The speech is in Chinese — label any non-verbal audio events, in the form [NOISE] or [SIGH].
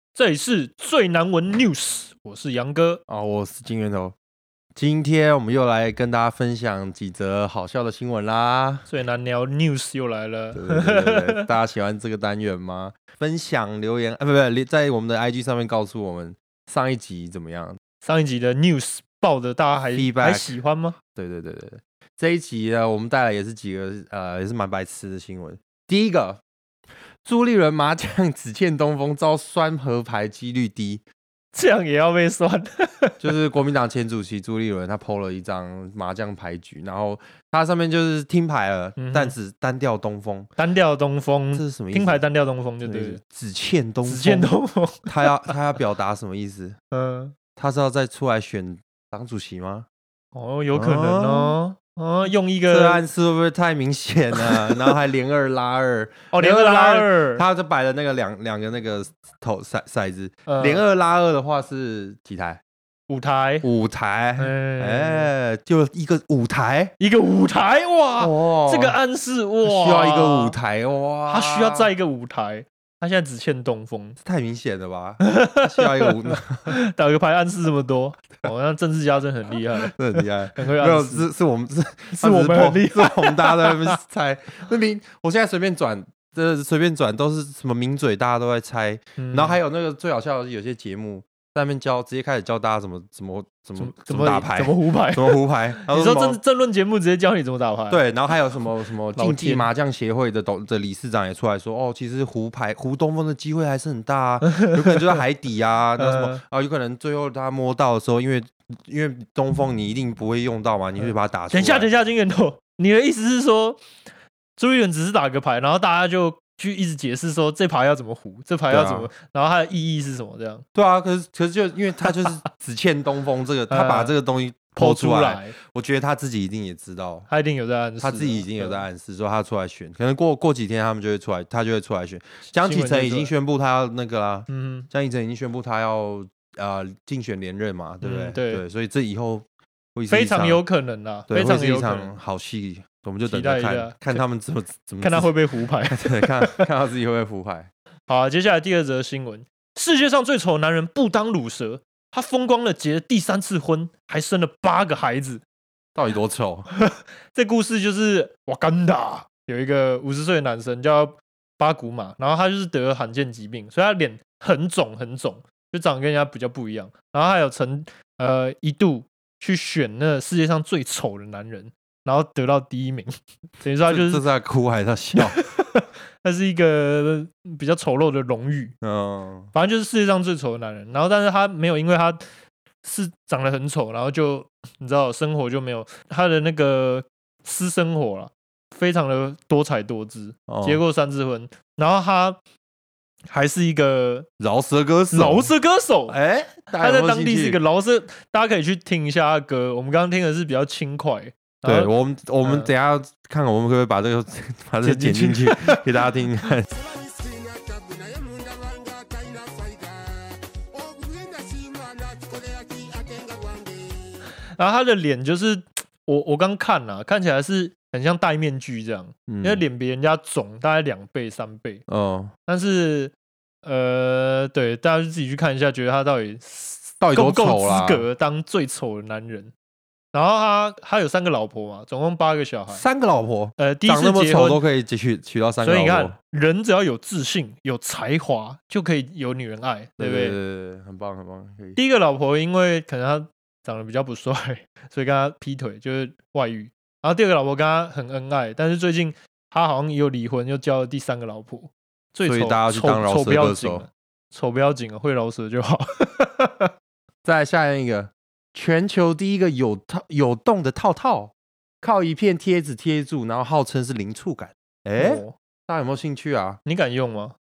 这里是最难闻 news，我是杨哥。啊、我是金源头。今天我们又来跟大家分享几则好笑的新闻啦。最难聊 news 又来了，对对对对 [LAUGHS] 对大家喜欢这个单元吗？分享留言，啊，不不，留在我们的 IG 上面告诉我们上一集怎么样。上一集的 news 爆的，大家还 Feedback 还喜欢吗？对对对对对，这一集呢，我们带来也是几个呃，也是蛮白痴的新闻。第一个，朱立伦麻将只欠东风，遭酸和牌几率低。这样也要被 [LAUGHS] 酸？就是国民党前主席朱立伦，他 PO 了一张麻将牌局，然后他上面就是听牌了，嗯哼但只单调东风，单调东这风，是什么意思？听牌单调东风就对对了，，只欠东风，只见东风。他要他要表达什么意思？嗯，他是要再出来选党主席吗？哦，有可能哦。哦，用一这个暗示会不会太明显了、然后还连二拉二，哦，连二拉二，他就摆了那个两两个那个头骰骰子，呃连二拉二的话是几台？舞台，五台，哎，哎、就一个舞台。一个舞台哇，哦啊这个暗示哇，需要一个舞，台哇，他需要在，一个舞台，他现在只欠东风。太明显了吧？他需要一 [LAUGHS] 个舞，打个牌暗示这么多，哦，那政治家真的很 [LAUGHS] 厉害，这很厉害。很会没有，暗示，是是我们是是我啊们很厉害。害，是我们大家都在那 [LAUGHS] 边猜。那明，我现在随便转，这随便转都是什么名嘴，大家都在猜。嗯然后还有那个最好笑的，是，有些节目在那边教，直接开始教大家怎么怎么怎怎么么嗯怎么么打牌，怎么胡牌怎？么胡牌。然后 [LAUGHS] 你说什么政政论节目直接教你怎么打牌？，对，然后还有什么什么啊老竞技天麻将协会的董的理事长也出来说，哦，其实胡牌胡东风的机会还是很大啊，有可能就在海底啊，那什么嗯啊，有可能最后他摸到的时候，因为因为东风你一定不会用到嘛，你会把它打出来。嗯等一下，等一下，金源头，你的意思是说朱一远只是打个牌，然后大家就去一直解释说这牌要怎么胡，这牌要怎么，啊然后它的意义是什么？这样对啊，可是可是就因为他就是只欠东风这个，他把嗯这个东西抛抛出出来，来，我觉得他自己一定也知道。他一啊定有在暗示，他自己已经有在暗示说他出来选，可能过过几天他们就会出来，他就会出来选。江启新闻程就已经出宣布他要那个啦，嗯，江宜晨已经宣布他要呃竞选连任嘛，对不对？嗯对所以这以后会是非一场常有可能啦，对，非会常是一有可能场，好戏，我们就等期待着一看下看他们怎么怎么 [LAUGHS] 看他会不会胡牌。自己 [LAUGHS] 对看看他自 [LAUGHS] 己会不会浮牌。好、啊接下来第二则新闻：世界上最丑的男人不当乳蛇，他风光了结了第三次婚，还生了八个孩子。到底多丑？这故事就是瓦干达有一个五十岁的男生叫巴古马，然后他就是得了罕见疾病，所以他脸很肿很肿，就长得跟人家比较不一样。然后他有曾呃一度去选那世界上最丑的男人，然后得到第一名， [LAUGHS] 等于 [LAUGHS] 说他就这这是是在哭还是在笑？他是一个比较丑陋的荣誉。嗯，反正就是世界上最丑的男人。然后，但是他没有，因为他是长得很丑，然后就你知道，生活就没有他的那个私生活了，非常的多彩多姿。哦结果三次婚，然后他还是一个饶舌歌手，饶舌歌手。哦哎，大家他有在没有当兴地是趣一个饶舌，大家可以去听一下他的歌。我们刚刚听的是比较轻快，对我们，我们嗯等一下看看我们可不可以把这个把这个剪剪进进 [LAUGHS] 去给大家听听看。然后他的脸就是我我刚看了、看起来是很像戴面具这样，因因为脸比人家肿大概两倍三倍。嗯哦，但是呃，对，大家就自己去看一下，觉得他到底是到底多够不够丑啦资？格当最丑的男人。然后他他有三个老婆嘛，总共八个小孩。三个老婆，呃，第一长次那么结丑都婚，可以娶娶到三个所老以你婆看，，人只要有自信、有才华，就可以有女人爱，对不对对？对对，很棒很棒，可以。第一个老婆因为可能她长得比较不帅，所以跟他劈腿，就是外遇。然后第二个老婆跟他很恩爱，但是最近他好像也有离婚，又交了第三个老婆。最所以丑大家去丑当饶丑舌不要歌紧手了，丑不要紧了，会饶舌就好。再来下一个，全球第一个有套有洞的套套，靠一片贴纸贴住，然后号称是零触感。哎、哦大家有没有兴趣啊？ [LAUGHS] 你敢用吗？